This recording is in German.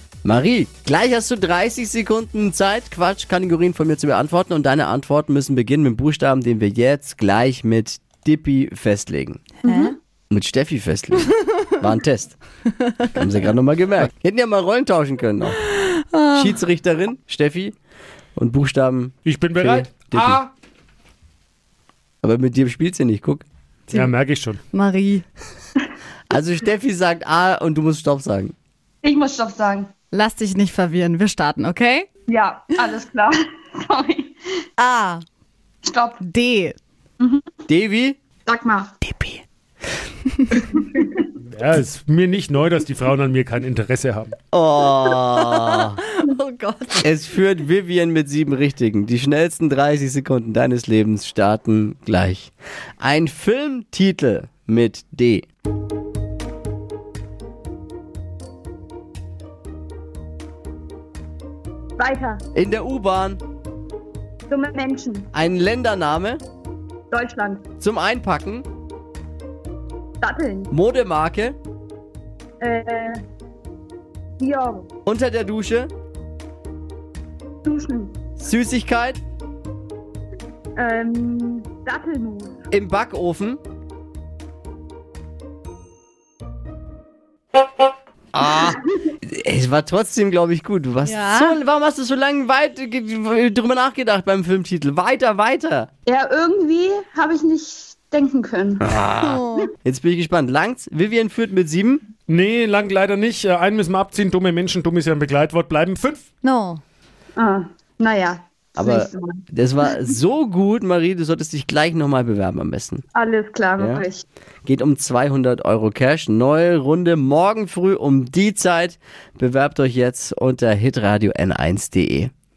Marie, gleich hast du 30 Sekunden Zeit, Quatschkategorien von mir zu beantworten und deine Antworten müssen beginnen mit Buchstaben, den wir jetzt gleich mit Dippy festlegen. Mit Steffi festlegen. War ein Test. Haben sie gerade nochmal gemerkt. Hätten ja mal Rollen tauschen können noch. Schiedsrichterin, Steffi und Buchstaben. Ich bin bereit. bereit. Dippy. Aber mit dir spielt sie nicht, guck. Ja, merke ich schon. Marie. Also Steffi sagt A und du musst Stopp sagen. Ich muss Stopp sagen. Lass dich nicht verwirren. Wir starten, okay? Ja, alles klar. Sorry. A. Stopp. D. Devi? Sag mal. Dippy. Ja, ist mir nicht neu, dass die Frauen an mir kein Interesse haben. Oh Gott. Es führt Vivian mit sieben Richtigen. Die schnellsten 30 Sekunden deines Lebens starten gleich. Ein Filmtitel mit D. Weiter. In der U-Bahn Dumme Menschen. ein Ländername Deutschland. zum Einpacken, Datteln. Modemarke, Äh. Bier. unter der Dusche, Duschen. Süßigkeit, Ähm. Dattelmus. im Backofen. Ah, es war trotzdem, glaube ich, gut. Du warst Ja. so, warum hast du so lange weit ge- drüber nachgedacht beim Filmtitel? Weiter, weiter. Ja, irgendwie habe ich nicht denken können. Jetzt bin ich gespannt. Langs, Vivian führt mit sieben. Nee, lang leider nicht. Äh, Einen müssen wir abziehen. Dumme Menschen, dumm ist ja ein Begleitwort. Bleiben fünf. No. Ah, naja. das Aber nächste Mal. das war so gut, Marie, du solltest dich gleich nochmal bewerben am besten. Alles klar, Ja. wirklich. Geht um 200 Euro Cash. Neue Runde morgen früh um die Zeit. Bewerbt euch jetzt unter hitradio n1.de.